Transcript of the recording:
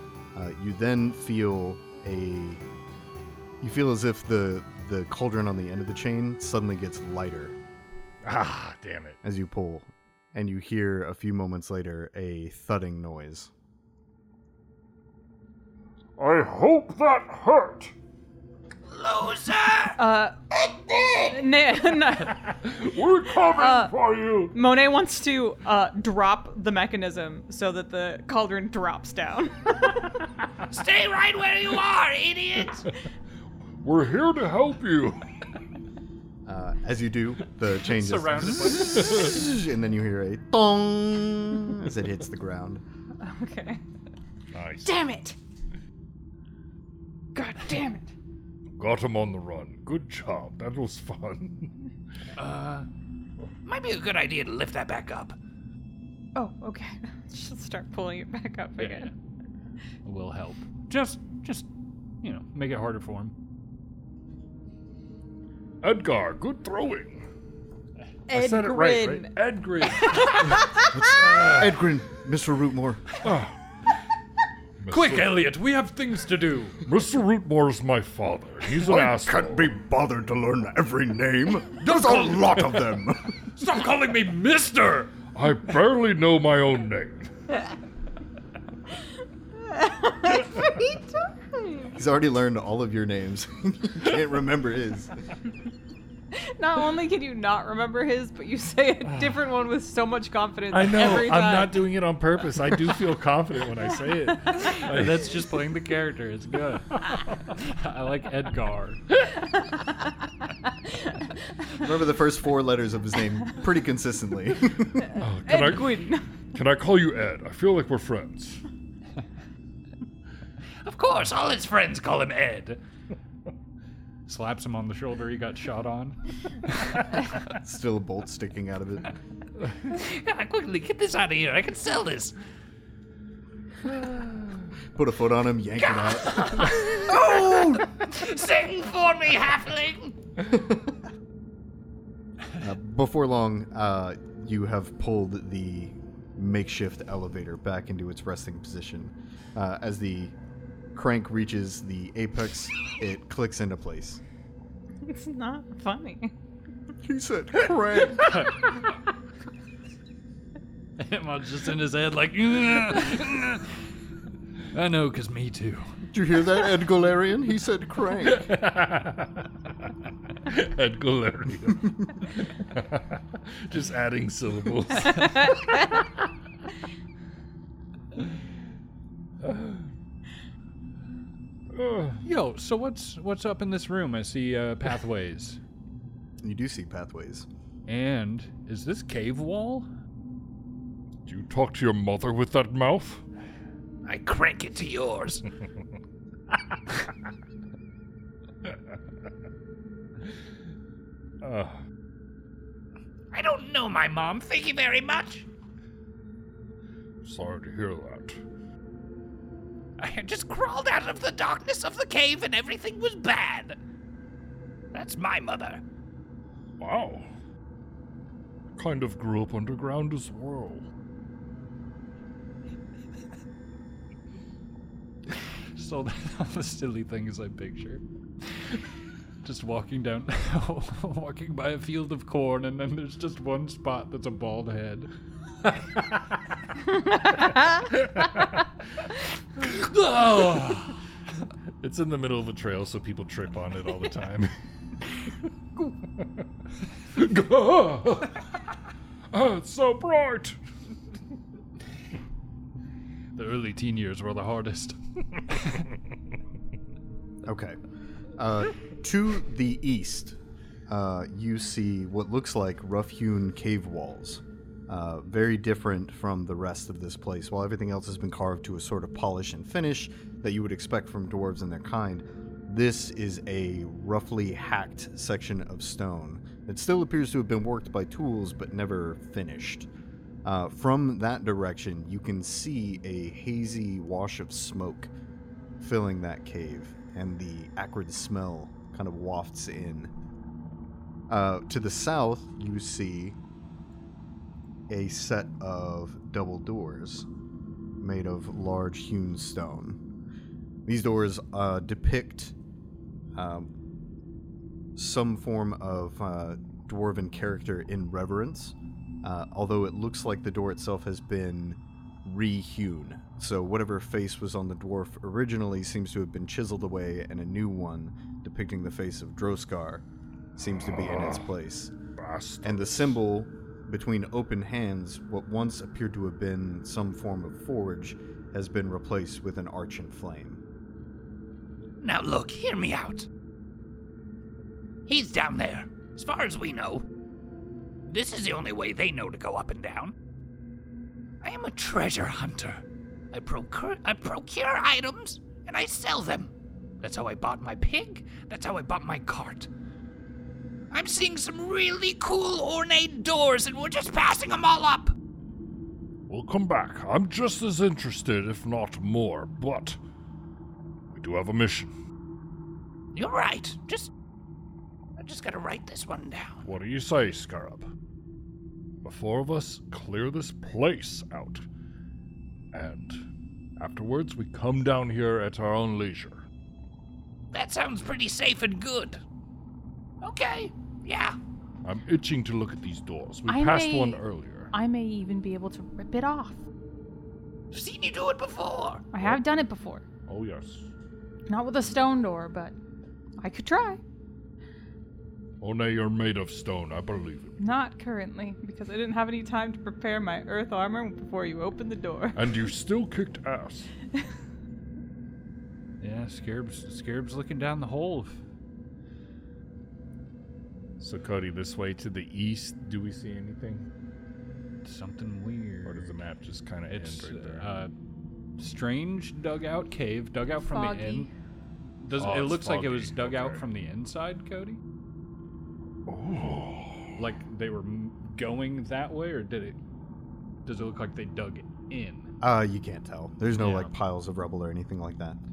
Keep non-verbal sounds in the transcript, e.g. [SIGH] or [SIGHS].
Uh, you then feel a you feel as if the the cauldron on the end of the chain suddenly gets lighter Ah, damn it. as you pull, and you hear a few moments later a thudding noise. I hope that hurt. Loser! Uh, [LAUGHS] na- na- We're coming Uh, for you. Monet wants to uh, drop the mechanism so that the cauldron drops down. [LAUGHS] Stay right where [LAUGHS] you are, idiots! We're here to help you. Uh, as you do, the [LAUGHS] changes. Surrounded [LAUGHS] by- and then you hear a thong as it hits the ground. okay. Nice. Damn it! God damn it! Got him on the run. Good job. That was fun. [LAUGHS] Might be a good idea to lift that back up. Oh, okay. [LAUGHS] She'll start pulling it back up again. will help. Just, just, you know, make it harder for him. Edgar, good throwing. Ed I said it right, [LAUGHS] right? Edgrin. Edgrin, Mr. Rootmore. Quick, Elliot, we have things to do. Mr. Rootmore's my father. He's an asshole. bothered to learn every [LAUGHS] name. There's a lot of them. Stop calling me Mister. I barely know my own name. Every time. [LAUGHS] He's already learned all of your names. [LAUGHS] You Can't remember his. Not only can you not remember his, but you [SIGHS] say a different one with so much confidence. I know. Every time. I'm not doing it on purpose. I do feel confident when I say it. Like, That's just playing the character. It's [LAUGHS] good. I like Edgar. Remember the first four letters of his name pretty consistently. [LAUGHS] oh, can I Edwin. [LAUGHS] can I call you Ed? I feel like we're [LAUGHS] friends. Of course, all his friends call him Ed. Slaps him on the shoulder. He got shot [LAUGHS] on. Still a bolt sticking out of it. [LAUGHS] Yeah, quickly, get this out of here. I can sell this. Put a foot on him, yank it out. Sing for me, halfling! Uh, before long, uh, you have pulled the makeshift elevator back into its resting position. Uh, as the crank reaches the apex, it clicks into place. It's not funny. He said crank. Emma's just in his head like. "Ugh, [LAUGHS] ugh." I know, cause me too. Did you hear that, Ed Golarian? He said crank. Ed Galerium. [LAUGHS] Just adding syllables. [SIGHS] Yo, so what's what's up in this room? I see uh, pathways. You do see pathways. And is this cave wall? [LAUGHS] Do you talk to your mother with that mouth? I crank it to yours. Uh, I don't know my mom. Thank you very much. sorry to hear that. I had just crawled out of the darkness of the cave and everything was bad. That's my mother. Wow. Kind of grew up underground as well. So [LAUGHS] all the silly things I picture. [LAUGHS] Just walking down, [LAUGHS] walking by a field of corn, and then there's just one spot that's a bald head. [LAUGHS] oh, It's in the middle of a trail, so people trip on it all the time. oh, it's so bright. [LAUGHS] the early teen years were the hardest. [LAUGHS] Okay. Uh, to the east, uh, you see what looks like rough hewn cave walls. Uh, very different from the rest of this place. While everything else has been carved to a sort of polish and finish that you would expect from dwarves and their kind, this is a roughly hacked section of stone. It still appears to have been worked by tools but never finished. Uh, from that direction, you can see a hazy wash of smoke filling that cave, and the acrid smell kind of wafts in. Uh, to the south, you see a set of double doors made of large hewn stone. These doors uh, depict um, some form of uh, dwarven character in reverence, uh, although it looks like the door itself has been rehewn. So whatever face was on the dwarf originally seems to have been chiseled away, and a new one depicting the face of Droskar seems to be in its place. And the symbol between open hands, what once appeared to have been some form of forge, has been replaced with an arch in flame. Now look, hear me out. He's down there, as far as we know. This is the only way they know to go up and down. I am a treasure hunter. I procure, I procure items and I sell them. That's how I bought my pig. That's how I bought my cart. I'm seeing some really cool ornate doors and we're just passing them all up. We'll come back. I'm just as interested, if not more, but we do have a mission. You're right. Just I just gotta write this one down. What do you say, Scarab? The four of us clear this place out. And afterwards, we come down here at our own leisure. That sounds pretty safe and good. Okay, yeah. I'm itching to look at these doors. We I passed may- one earlier. I may even be able to rip it off. Seen you do it before. I have done it before. Oh, yes. Not with a stone door, but I could try. One, you're made of stone. I believe it. Not currently, because I didn't have any time to prepare my earth armor before you opened the door. And you still kicked ass. Yeah, Scarab's, Scarab's looking down the hole. So, Cody, this way to the east, do we see anything? If something weird. Or does the map just kind of end It's right there? uh, strange dugout cave, dug [LAUGHS] out from Foggy. the in. Does Oh, it it's looks like it was foggy, dug out okay. from the inside, Cody? Like they were m- going that way, or did it? Does it look like they dug in? Uh, you can't tell. There's no Yeah. like piles of rubble or anything like that.